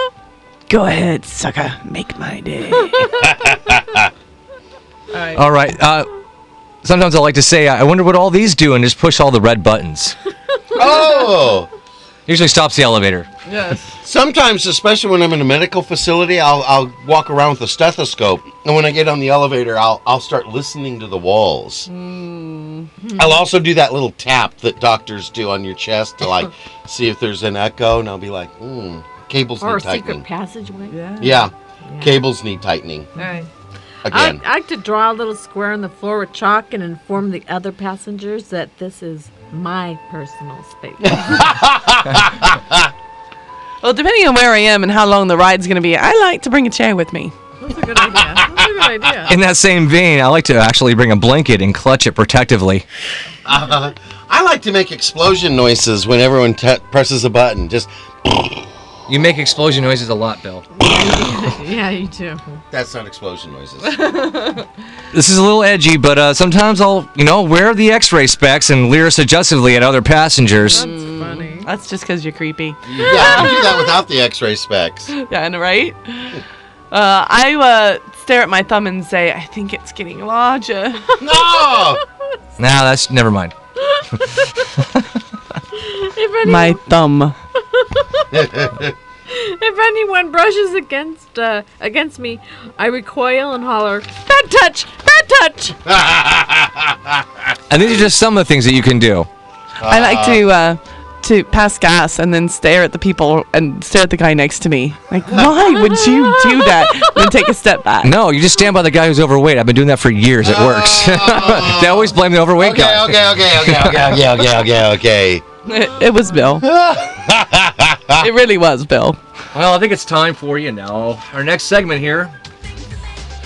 Go ahead, sucker. Make my day. All right. Uh, sometimes I like to say, I wonder what all these do, and just push all the red buttons. Oh. Usually stops the elevator. Yes. Sometimes, especially when I'm in a medical facility, I'll, I'll walk around with a stethoscope, and when I get on the elevator, I'll I'll start listening to the walls. I'll also do that little tap that doctors do on your chest to like see if there's an echo, and I'll be like, hmm, cables Or a need secret tightening. passageway. Yeah, cables need tightening. All right. I, Again. I like to draw a little square on the floor with chalk and inform the other passengers that this is my personal space. well, depending on where I am and how long the ride's going to be, I like to bring a chair with me. That's a good idea. That's a good idea. In that same vein, I like to actually bring a blanket and clutch it protectively. Uh, I like to make explosion noises when everyone t- presses a button. Just you make explosion noises a lot, Bill. yeah, you too. That's not explosion noises. This is a little edgy, but uh, sometimes I'll, you know, wear the X-ray specs and leer suggestively at other passengers. Mm. That's just because you're creepy. yeah, I do that without the X-ray specs. Yeah, I know, right? Uh, I uh, stare at my thumb and say, I think it's getting larger. Nah, No! that's never mind. If any, my thumb. if anyone brushes against uh, against me, I recoil and holler, "Bad touch! Bad touch!" And these are just some of the things that you can do. I like Ah. to uh, to pass gas and then stare at the people and stare at the guy next to me. Like, why would you do that? And then take a step back. No, you just stand by the guy who's overweight. I've been doing that for years. It works. they always blame the overweight guy. Oh. Okay, okay, okay, okay, okay, okay, okay, okay. It, it was Bill. it really was Bill. Well, I think it's time for you now. Our next segment here.